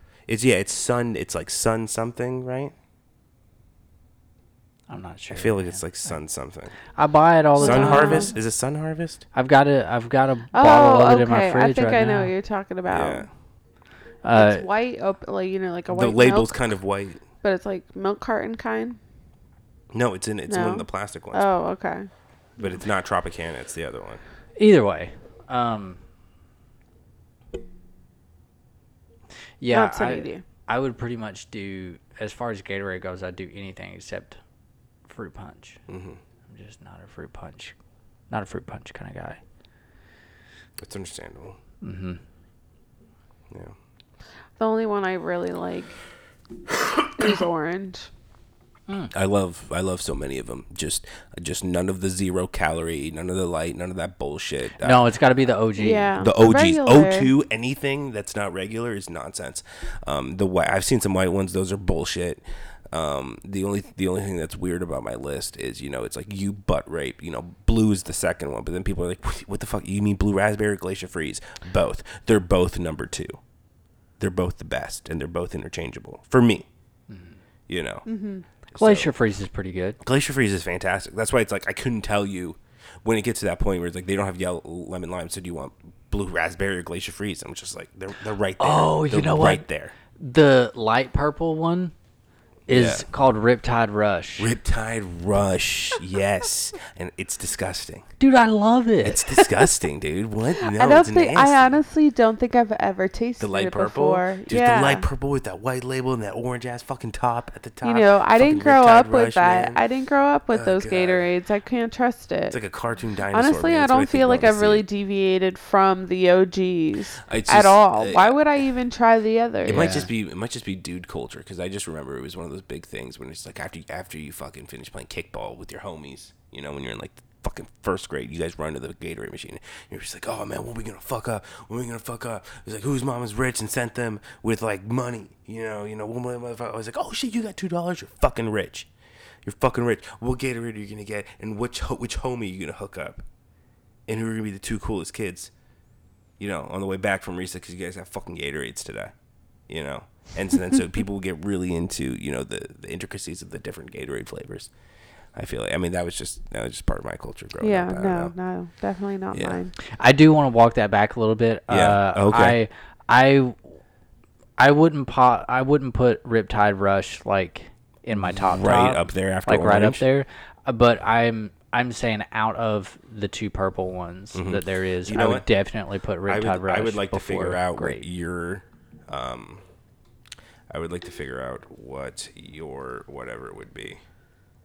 It's, yeah, it's sun. It's like sun something, right? I'm not sure. I feel like it's like sun something. I buy it all the Sun time. harvest? Is it sun harvest? I've got a I've got a bottle Oh, of it okay. in my fridge I think right I know now. what you're talking about. Yeah. Uh, It's white, op- like you know, like a white The label's milk, kind of white. but it's like milk carton kind. No, it's in it's one No. of the plastic ones, Oh, okay. but it's not Tropicana. It's the other one. either way um yeah Not Sunny I, D. I would pretty much do as far as gatorade goes i'd do anything except fruit punch mm-hmm. i'm just not a fruit punch not a fruit punch kind of guy It's understandable. Mm-hmm. Yeah. The only one I really like is orange. I love I love so many of them. Just just none of the zero calorie, none of the light, none of that bullshit. I- No, it's got to be the OG. Yeah. the OGs, regular. O2, anything that's not regular is nonsense. Um, the white, I've seen some white ones; those are bullshit. Um, the only the only thing that's weird about my list is you know it's like you butt rape. You know, blue is the second one, but then people are like, "What- "What the fuck? You mean blue raspberry glacier freeze?" Both. They're both number two. They're both the best, and they're both interchangeable for me. You know, Glacier Freeze is pretty good. glacier freeze is fantastic. That's why it's like I couldn't tell you when it gets to that point where it's like they don't have yellow lemon lime. So do you want blue raspberry or glacier freeze? I'm just like they're they're right there. Oh, you They're know what? right there. The light purple one is Yeah. called Riptide Rush. Riptide rush, yes, and it's disgusting. Dude, I love it. It's disgusting, dude. What? No, I don't it's think. nasty. I honestly don't think I've ever tasted the light it purple, before. dude. yeah. The light purple with that white label and that orange ass fucking top at the top. You know, I Fucking didn't grow Riptide up with Rush, that. man. I didn't grow up with Oh, those God. Gatorades. I can't trust it. It's like a cartoon dinosaur. Honestly, man. I That's what don't think feel when like I I've see really it. deviated from the OGs It's at just- all. uh, Why would I even try the others? It might Yeah. just be it might just be dude culture because I just remember it was one of those big things when it's like after after you fucking finish playing kickball with your homies, you know, when you're in like fucking first grade, you guys run to the Gatorade machine. And you're just like, oh man, what we gonna fuck up? What we gonna fuck up? It's like whose mom is rich and sent them with like money, you know, you know. One motherfucker was like, oh shit, you got two dollars, you're fucking rich, you're fucking rich. What Gatorade are you gonna get? And which ho- which homie are you gonna hook up? And who are gonna be the two coolest kids? You know, on the way back from Risa because you guys have fucking Gatorades today you know and so then so people get really into you know the, the intricacies of the different gatorade flavors i feel like i mean that was just that was just part of my culture growing yeah, up I don't no, know. no, definitely not Yeah. mine. I do want to walk that back a little bit. Yeah, Uh, okay. I, I, I wouldn't po- I wouldn't put Riptide Rush like in my top Right top, up there after like right up Orange? there. Uh, But I'm I'm saying out of the two purple ones that there is, Mm-hmm. You I know would what? definitely put I, Riptide would, Rush. I would like to figure before out Grape. what your um i would like to figure out what your whatever it would be